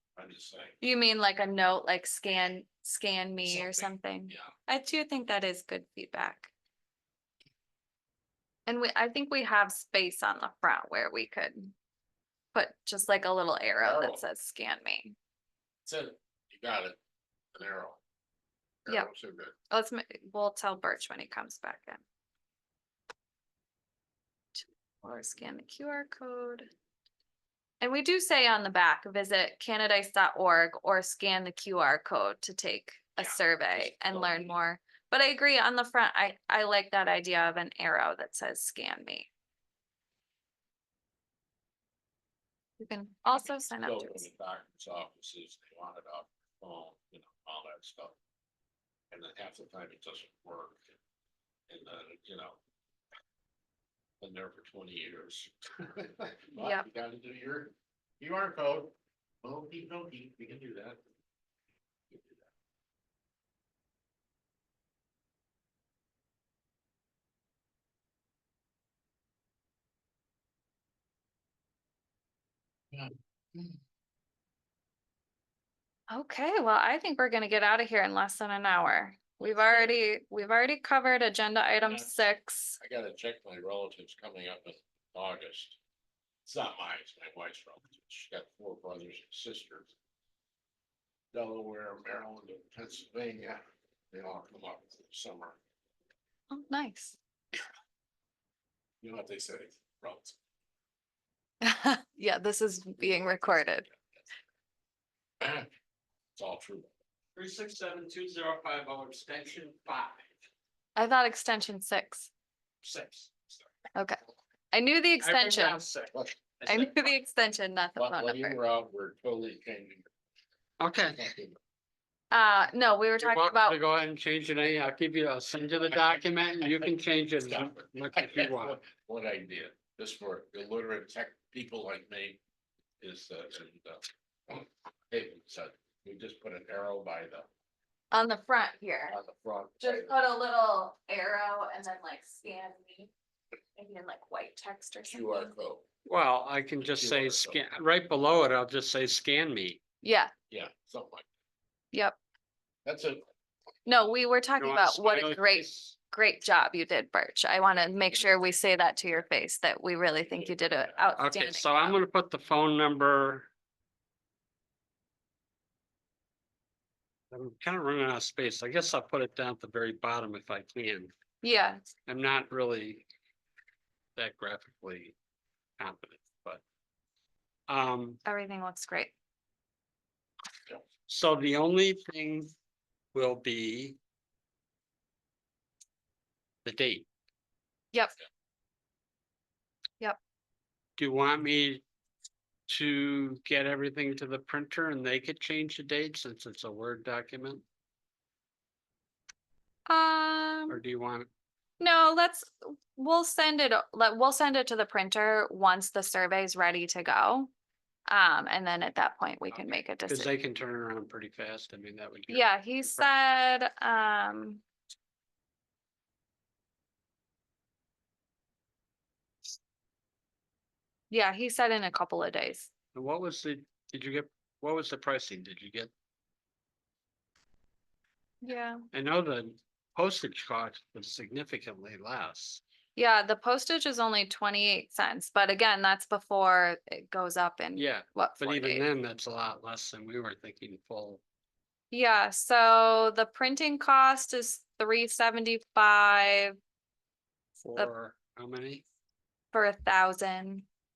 just like, You mean like a note, like scan, scan me or something? yeah. I do think that is good feedback. And we, I think we have space on the front where we could put just like a little arrow Oh. that says scan me. That's it. You got it. An arrow. Yep. Arrows are good. Let's, ma- we'll tell Birch when he comes back in. Or scan the QR code. And we do say on the back, visit candidice.org or scan the QR code to take a Yeah, survey just and go. learn more. But I agree on the front, I, I like that idea of an arrow that says scan me. You can also sign up Go to, to the doctor's offices, they want it off your phone, you know, all that stuff. And then half the time it doesn't work. And then, you know. Been there for twenty years. Well, Yep. You gotta do your QR code. Okey dokey, we can do that. We can do that. okay, well, I think we're gonna get out of here in less than an hour. We've already, we've already covered agenda item Yes. six. I gotta check my relatives coming up in August. It's not mine, it's my wife's relatives. She's got four brothers and sisters. Delaware, Maryland, and Pennsylvania. They all come up for the summer. Oh, nice. You know what they say, relatives. Yeah, this is being recorded. It's all true. Three six seven two zero five oh extension five, I thought extension six. six. Okay. I knew the I wrote extension. down six. What- I knew the extension, not the what- phone When you number. were out, we're totally changing. Okay. Uh, no, we were talking about, Go ahead and change your name. I'll give you, I'll send you the document and you can change it. Stop it. Look if you want. What I did, this for illiterate tech people like me is, uh, and, uh, David said, we just put an arrow by the, on the front here, on the front. just put a little arrow and then like scan me. Maybe in like white text or QR something. code. Well, I can just say QR scan, right below it, I'll just say scan me. Yeah, Yeah, something like, yep. that's it. No, we were You talking want about what a smiley great, face? great job you did, Birch. I want to make Yeah. sure we say that to your face, that we really think you did an Okay, outstanding. so I'm gonna put the phone number. I'm kind of running out of space. I guess I'll put it down at the very bottom if I can. Yeah, I'm not really that graphically competent, but. Um, everything looks great. so the only thing will be the date. Yep. Yep. Do you want me to get everything to the printer and they could change the date since it's a Word document? Or Um, do you want, no, let's, we'll send it, o- let, we'll send it to the printer once the survey's ready to go. Um, and then at that point, we can Okay, make a because decision. they can turn around pretty fast. I mean, that would. get- Yeah, he said, um. Yeah, he said in a couple of days. And what was the, did you get, what was the pricing? Did you get Yeah. I know the postage cost was significantly less. Yeah, the postage is only twenty-eight cents, but again, that's before it goes up in Yeah, what, but four even days? then, that's a lot less than we were thinking full. Yeah, so the printing cost is three seventy-five For how many? for a thousand.